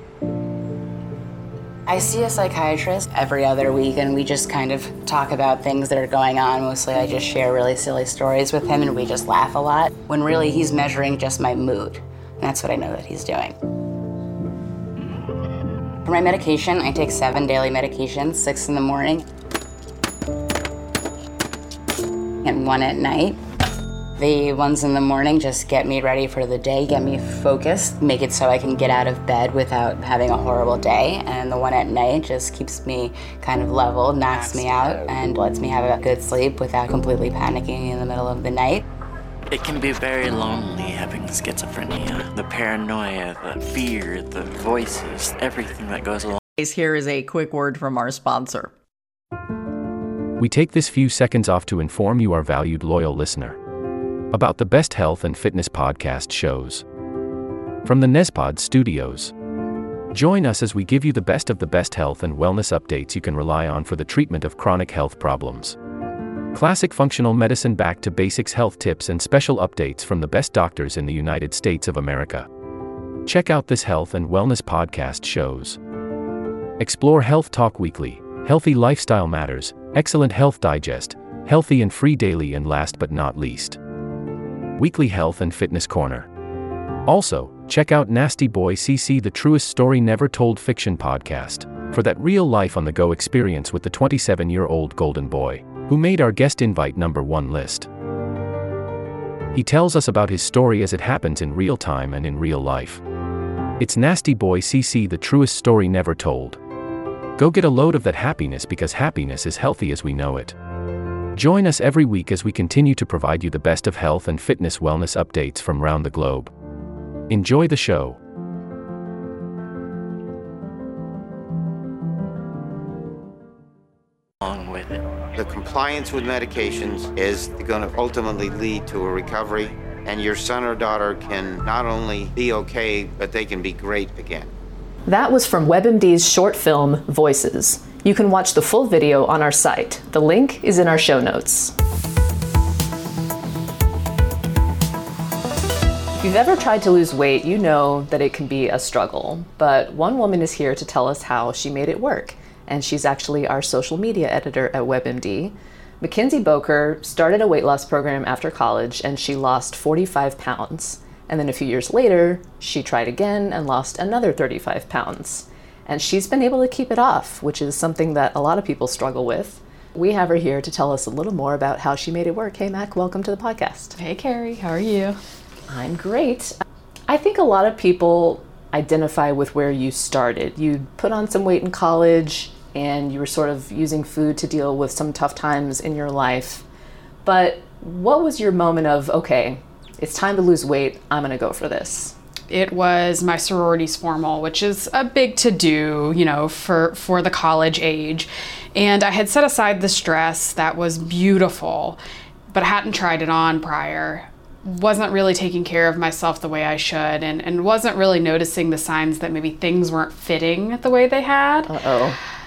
I see a psychiatrist every other week, and we just kind of talk about things that are going on. Mostly, I just share really silly stories with him, and we just laugh a lot. When really, he's measuring just my mood. And that's what I know that he's doing. For my medication, I take seven daily medications six in the morning and one at night. The ones in the morning just get me ready for the day, get me focused, make it so I can get out of bed without having a horrible day. And the one at night just keeps me kind of level, knocks me out, and lets me have a good sleep without completely panicking in the middle of the night. It can be very lonely having schizophrenia. The paranoia, the fear, the voices, everything that goes along. Here is a quick word from our sponsor. We take this few seconds off to inform you, our valued loyal listener about the best health and fitness podcast shows. From the Nezpod studios. Join us as we give you the best of the best health and wellness updates you can rely on for the treatment of chronic health problems. Classic functional medicine back to basics health tips and special updates from the best doctors in the United States of America. Check out this health and wellness podcast shows. Explore Health Talk Weekly, Healthy Lifestyle Matters, Excellent Health Digest, Healthy and Free Daily, and last but not least, Weekly Health and Fitness Corner. Also, check out Nasty Boy CC, the truest story never told fiction podcast, for that real life on the go experience with the 27 year old Golden Boy, who made our guest invite number one list. He tells us about his story as it happens in real time and in real life. It's Nasty Boy CC, the truest story never told. Go get a load of that happiness because happiness is healthy as we know it. Join us every week as we continue to provide you the best of health and fitness wellness updates from around the globe. Enjoy the show. Along with it. The compliance with medications is going to ultimately lead to a recovery, and your son or daughter can not only be okay, but they can be great again. That was from WebMD's short film, Voices. You can watch the full video on our site. The link is in our show notes. If you've ever tried to lose weight, you know that it can be a struggle. But one woman is here to tell us how she made it work, and she's actually our social media editor at WebMD. Mackenzie Boker started a weight loss program after college, and she lost 45 pounds. And then a few years later, she tried again and lost another 35 pounds. And she's been able to keep it off, which is something that a lot of people struggle with. We have her here to tell us a little more about how she made it work. Hey, Mac, welcome to the podcast. Hey, Carrie, how are you? I'm great. I think a lot of people identify with where you started. You put on some weight in college and you were sort of using food to deal with some tough times in your life. But what was your moment of, okay, it's time to lose weight, I'm gonna go for this? It was my sorority's formal, which is a big to do, you know, for, for the college age. And I had set aside this dress that was beautiful, but I hadn't tried it on prior. Wasn't really taking care of myself the way I should, and, and wasn't really noticing the signs that maybe things weren't fitting the way they had. Uh oh.